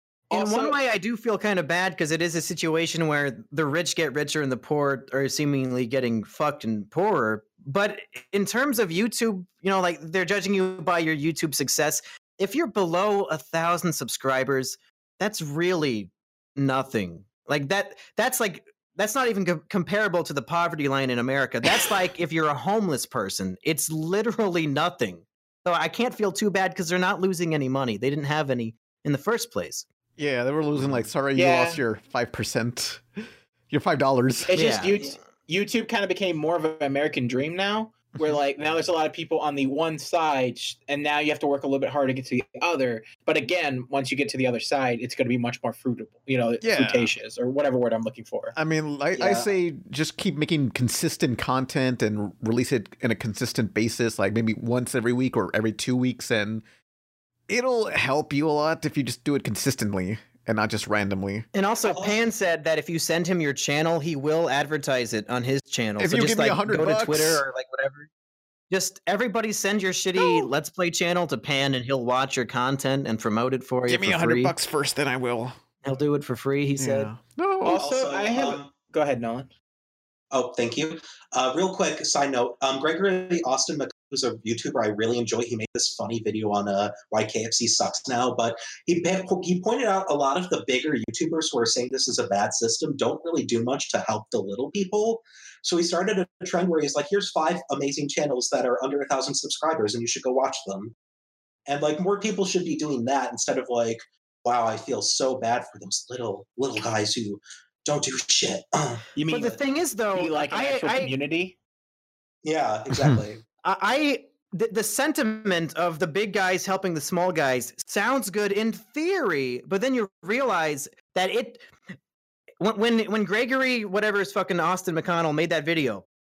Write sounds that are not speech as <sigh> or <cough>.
in one Also- way, I do feel kind of bad because it is a situation where the rich get richer and the poor are seemingly getting fucked and poorer. But in terms of YouTube, you know, like they're judging you by your YouTube success. If you're below a thousand subscribers, that's really nothing. Like that. That's like that's not even co- comparable to the poverty line in America. That's like if you're a homeless person. It's literally nothing. So I can't feel too bad because they're not losing any money. They didn't have any in the first place. Yeah, they were losing like sorry you Yeah. lost your five percent, your five dollars. it's just Yeah. YouTube, YouTube kind of became more of an American dream now, where Mm-hmm. like now there's a lot of people on the one side, sh- and now you have to work a little bit harder to get to the other. But again, once you get to the other side, it's going to be much more fruitable, you know, Yeah. fruitaceous or whatever word I'm looking for. I mean, I, I Yeah. say just keep making consistent content and release it in a consistent basis, like maybe once every week or every two weeks, and it'll help you a lot if you just do it consistently and not just randomly. And also, Oh. Pan said that if you send him your channel, he will advertise it on his channel. If so you just give me like 100 go bucks. to Twitter or like whatever. Just everybody send your shitty Let's Play channel to Pan, and he'll watch your content and promote it for you. Give me for a hundred free. bucks first, then I will. He'll do it for free. He said. Yeah. No. Also, I have- um, Go ahead, Nolan. Oh, thank you. Uh, real quick side note: um, Gregory Austin McCullough who's a YouTuber I really enjoy. He made this funny video on uh, why KFC sucks now, but he po- he pointed out a lot of the bigger YouTubers who are saying this is a bad system don't really do much to help the little people. So he started a trend where he's like, "Here's five amazing channels that are under a thousand subscribers, and you should go watch them." And like more people should be doing that instead of like, "Wow, I feel so bad for those little little guys who don't do shit." <clears throat> You mean But the thing is, though, be like an I, actual I, community? yeah, exactly. I the, the sentiment of the big guys helping the small guys sounds good in theory, but then you realize that it when when, when Gregory whatever is fucking Austin McConnell made that video.